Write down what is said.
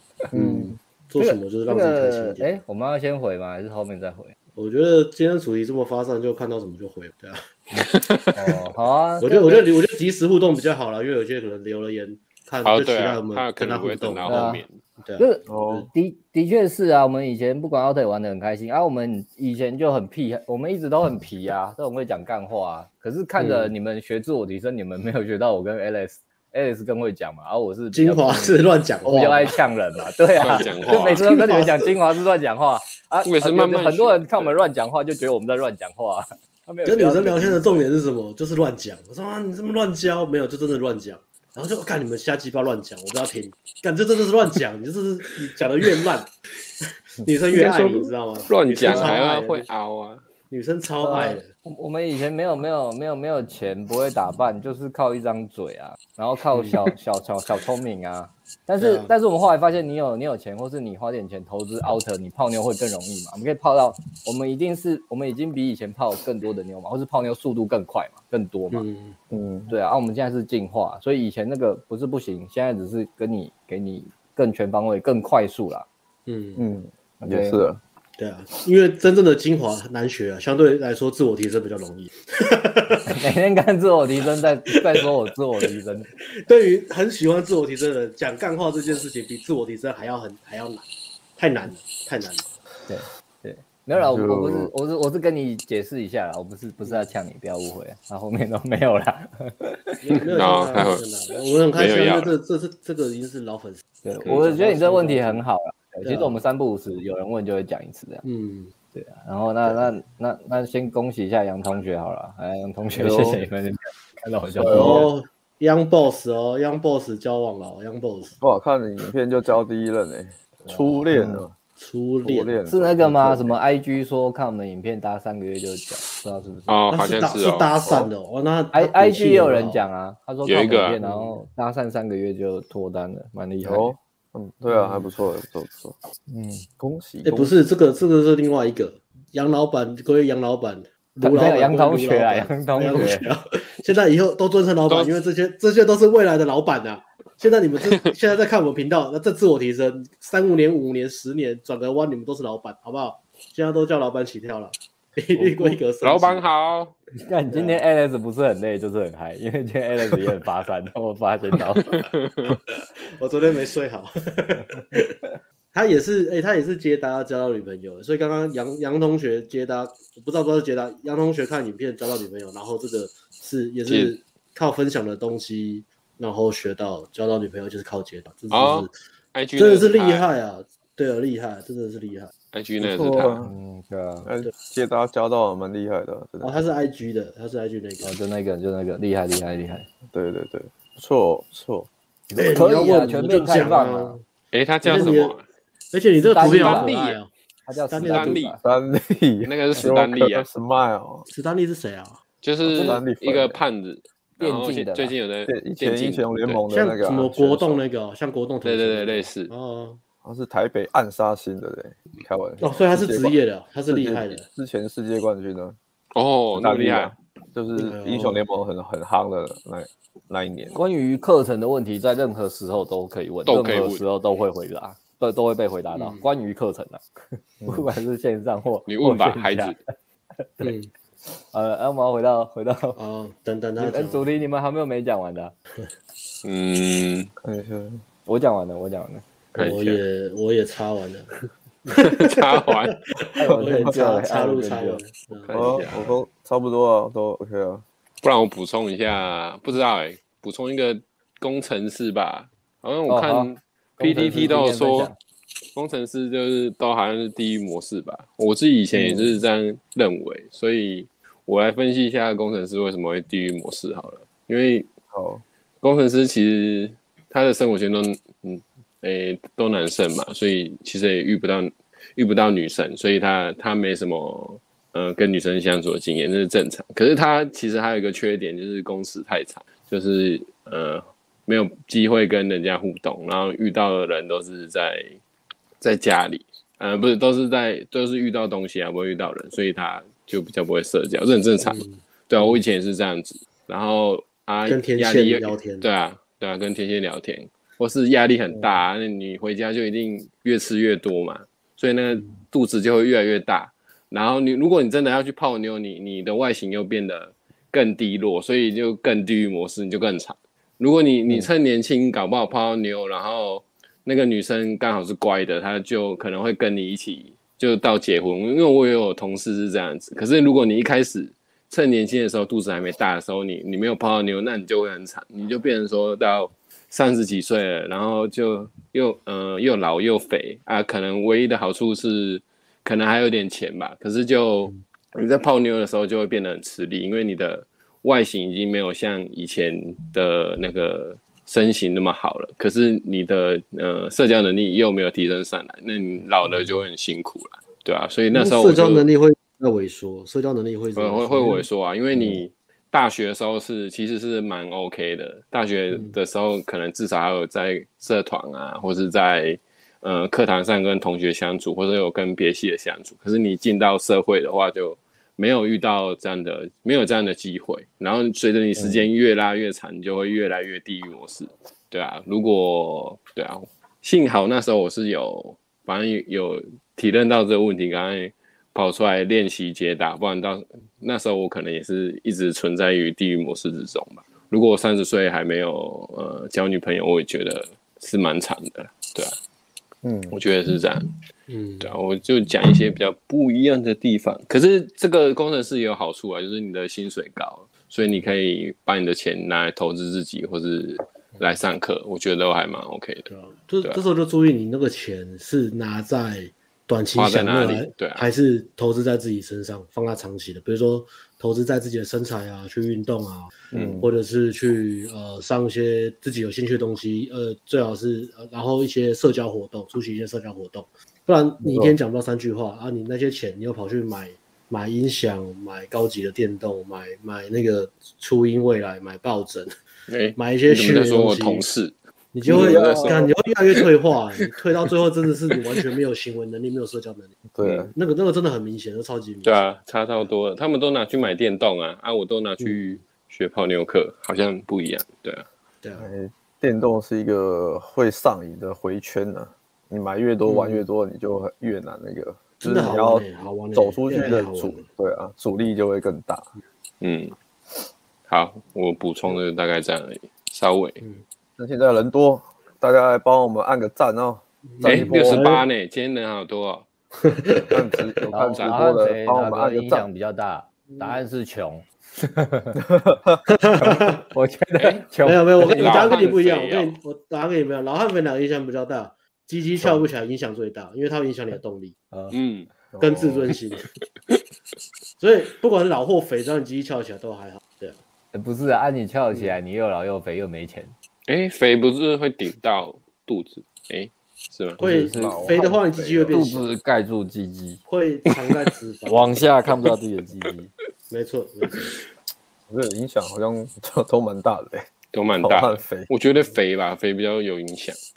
嗯，做什么就是让自己开心一这个点。哎，我们要先回吗？还是后面再回？我觉得今天主题这么发散，就看到什么就回，对啊。哦，好啊。我觉得，我觉得，我觉得及时互动比较好了，因为有些可能留了言，看好就期对待啊我，他们可跟他能互会动。等到对啊后面，对啊，就是哦，的的确是啊，我们以前不管奥特也玩的很开心啊，我们以前就很屁，我们一直都很皮啊，都很会讲干话啊。可是看嗯着你们学自我提升，你们没有学到我跟 Alex，Alex 更会讲嘛，而、我是比较精华是乱讲话哦我比较爱呛人嘛，对啊，乱讲话就每次都跟你 们讲精华是乱讲话啊，我也是慢慢有很多人看我们乱讲话，就觉得我们在乱讲话、啊。他没有跟女觉得生聊天的重点是什么？就是乱讲。我说啊，你这么乱教，没有，就真的乱讲。然后就看你们瞎鸡巴乱讲，我不要听。感这真的是乱讲，你这是 你讲的越烂，女生越爱你，知道吗？乱讲还女生超爱要的会凹啊，女生超爱的，我我们以前没有没有没有没有钱，不会打扮，就是靠一张嘴啊，然后靠小小小小聪明啊。但是、嗯对啊但是我们后来发现，你有你有钱，或是你花点钱投资 outer，你泡妞会更容易嘛？我们可以泡到，我们一定是我们已经比以前泡更多的妞嘛，或是泡妞速度更快嘛，更多呃嘛。嗯，嗯，对啊，啊我们现在是进化，所以以前那个不是不行，现在只是跟你给你更全方位、更快速啦。 嗯，嗯， OK 也是啊，对啊，因为真正的精华难学啊，相对来说自我提升比较容易。每天干自我提升，再再说我自我提升，对于很喜欢自我提升的人，讲干话这件事情比自我提升还要很还要难，太难了，太 难了。没有啦，我就我不是我是我是跟你解释一下啦，我不是不是要呛你，不要误会啊，那后面都没有啦。没有没有哦好开玩笑的，我很开心没有要啊，了这这这这个已经是老粉丝。对，嗯我觉得你这个问题很好啦。对对啊其实我们三不五时有人问就会讲一次这样，嗯，对啊。然后那那那那先恭喜一下杨同学好了，哎，杨同学哎呦谢谢你们看到我笑哎呦话。哦，Young Boss 哦，Young Boss 交往了哦，Young Boss 不好看的影片就交第一任诶，初恋啊，初初恋，恋哦是那个吗？什么 IG 说看我们影片搭三个月就讲，不知道是不是哦，那好是像搭是哦，搭讪的哦，哦那他？I 他 I 骨气 G 也有很人好，讲啊，他说有看一个啊我影片然后搭讪三个月就脱单了，蛮厉害的。有，嗯，对啊，还不错，还不错，不错，嗯，恭喜，哎，不是这个，这个是另外一个杨老板归杨老板。卢老没有板杨归卢同学啊老板杨同学啊，现在以后都尊称老板，都因为这些这些都是未来的老板呐。现在你们这现在在看我们频道，那这自我提升，三五年、五年、十年，转个弯，你们都是老板，好不好？现在都叫老板起跳了，一律规格升级。老板好，那你今天 Alex 不是很累，就是很嗨，因为今天 Alex 也很发散， 我发现到。我昨天没睡好。他也是，哎、他也是接搭交到女朋友，所以刚刚杨杨同学接搭，我不知道不知道是接搭，杨同学看影片交到女朋友，然后这个是也是接靠分享的东西，然后学到交到女朋友就是靠接搭，这真哦的，IG 是、真的是厉那个太害啊，对啊，厉害，真的是厉害。 ，IG 那不个是错他，啊，嗯，对啊，哎，借大家交到蛮厉害的啊，真哦，的，他是 IG 的，他是 IG 那哦，个，就那个，就那个，厉害，厉害，厉害。对对对，不错不错，哎可以啊你要问全我面就开讲放啊啊。诶，他叫什么啊？而且你这个图片好史丹利可啊爱哦，他叫史啊丹丹利利，丹利，那个是史丹利啊， ，Smile，史丹利是谁啊？就是史丹利一个胖子，电然后竞现的啦最近有在对以前电竞英雄联对盟的像那个啊什么选手国动那个哦、像国动对对对类似似，哦。他是台北暗杀星的嘞，开玩笑哦，所以他是世界职冠业的，他是厉世界害的。之前世界冠军呢，哦，那大么力厉啊害，就是英哦雄联盟很很夯的那那一年。关于课程的问题，在任何时候都可以问，都可以问任何时候都会回答，都都会被回答到。嗯关于课程啊， 不管是线上或你问吧，或线下孩子，嗯，呃，那我们要回到回到哦，等等你他们讲主题，你们还没有没讲完的啊，嗯， 看一下，我讲完了，我讲完了。看我一下，也我也擦完了，插完，哎我也插插入插完了。。嗯哦，我都差不多啊，都 OK 啊。不然我补充一下，不知道哎，补充一个工程师吧，好像我哦好看 PPT 都有工程师今天分说享。工程师就是都好像是地狱模式吧，我自己以前也是这样认为，所以我来分析一下工程师为什么会地狱模式好了，因为好，工程师其实他的生活圈都嗯诶、都男生嘛，所以其实也遇不到遇不到女生，所以他他没什么呃跟女生相处的经验，这是正常。可是他其实还有一个缺点就是工时太长，就是呃没有机会跟人家互动，然后遇到的人都是在在家里，呃不是都是在都是遇到东西啊，不会遇到人，所以他就比较不会社交，这很正常。对啊，我以前也是这样子，然后啊嗯跟天压线力又聊天对啊对啊，跟天线聊天，或是压力很大、啊，嗯那你回家就一定越吃越多嘛，所以那嗯个肚子就会越来越大。然后你如果你真的要去泡妞，你你的外形又变得更低落，所以就更地狱模式，你就更惨。如果你你趁年轻搞不好泡到妞，然后那个女生刚好是乖的，她就可能会跟你一起就到结婚，因为我也有同事是这样子。可是如果你一开始趁年轻的时候肚子还没大的时候，你你没有泡到妞，那你就会很惨，你就变成说到三十几岁了，然后就又呃又老又肥啊，可能唯一的好处是可能还有点钱吧，可是就你在泡妞的时候就会变得很吃力，因为你的外形已经没有像以前的那个身形那么好了，可是你的呃社交能力又没有提升上来，那你老了就会很辛苦了，对啊，所以那时候我社交就能力会在萎缩，社交能力会会会会萎缩啊，因为你大学的时候是其实是蛮 OK 的，大学的时候可能至少还有在社团啊，或是在呃课堂上跟同学相处，或者有跟别系的相处。可是你进到社会的话，就没有遇到这样的没有这样的机会，然后随着你时间越拉越长，你就会越来越地狱模式，对啊，如果对啊，幸好那时候我是有反正有有体认到这个问题，赶快跑出来练习解答，不然到那时候我可能也是一直存在于地狱模式之中吧。如果我三十岁还没有呃交女朋友，我也觉得是蛮惨的，对啊，嗯，我觉得是这样。嗯，对啊，我就讲一些比较不一样的地方。可是这个工程师也有好处啊，就是你的薪水高，所以你可以把你的钱拿来投资自己，或是来上课，我觉得都还蛮 OK 的。对啊，就对啊这时候就注意你那个钱是拿在短期花在享哪乐里来，对啊还是投资在自己身上，放在长期的，比如说投资在自己的身材啊，去运动啊，嗯，或者是去呃上一些自己有兴趣的东西，呃，最好是、呃然后一些社交活动，出席一些社交活动，不然你一天讲不到三句话啊，你那些钱你又跑去买。买音响，买高级的电动，买买那个初音未来，买抱枕，哎、买一你些怎虚么的在说东我西。同事？你就会有的时候感觉越来越退化、你退到最后真的是你完全没有行为能力，没有社交能力，嗯对，啊那个那个真的很明显，那超级明显。对啊，差超多了。他们都拿去买电动啊，啊，我都拿嗯去学泡妞课，好像不一样。对啊，对啊，哎电动是一个会上瘾的回圈呢、你买越多玩越多，你就很越难那个，就嗯真是的你好要玩欸好玩欸走出去越来的越好玩阻欸，对啊，阻力就会更大。嗯，好，我补充的大概这样而已，稍微。那现在人多，大家来帮我们按个赞哦，哎、嗯赞一波六，十八呢，今天人好多哦。看直有然后看我直答案播谁的，帮哪我们按哎个个影响赞。比较大？答案是穷。我觉得穷没有没有，我跟你老答案跟你汉不一样，我肥哦跟你我答案跟你不一样，老汉们两个影响比较大，鸡鸡啊翘不起来影响最大，因为它会影响你的动力嗯，哦跟自尊心。所以不管是老或肥，只要你鸡鸡翘起来都还好。对啊，不是啊，啊你翘起来，你又老又肥又没钱，哎、肥不是会顶到肚子？哎、是吗？会是老肥的话，你鸡鸡会变肚小，子盖住鸡鸡，会藏在 脂肪。往下看不到自己的鸡 鸡。没错，没错。哦这个影响好像 都都蛮大的、欸，都蛮好大汉的。肥。我觉得肥吧，肥比较有影响。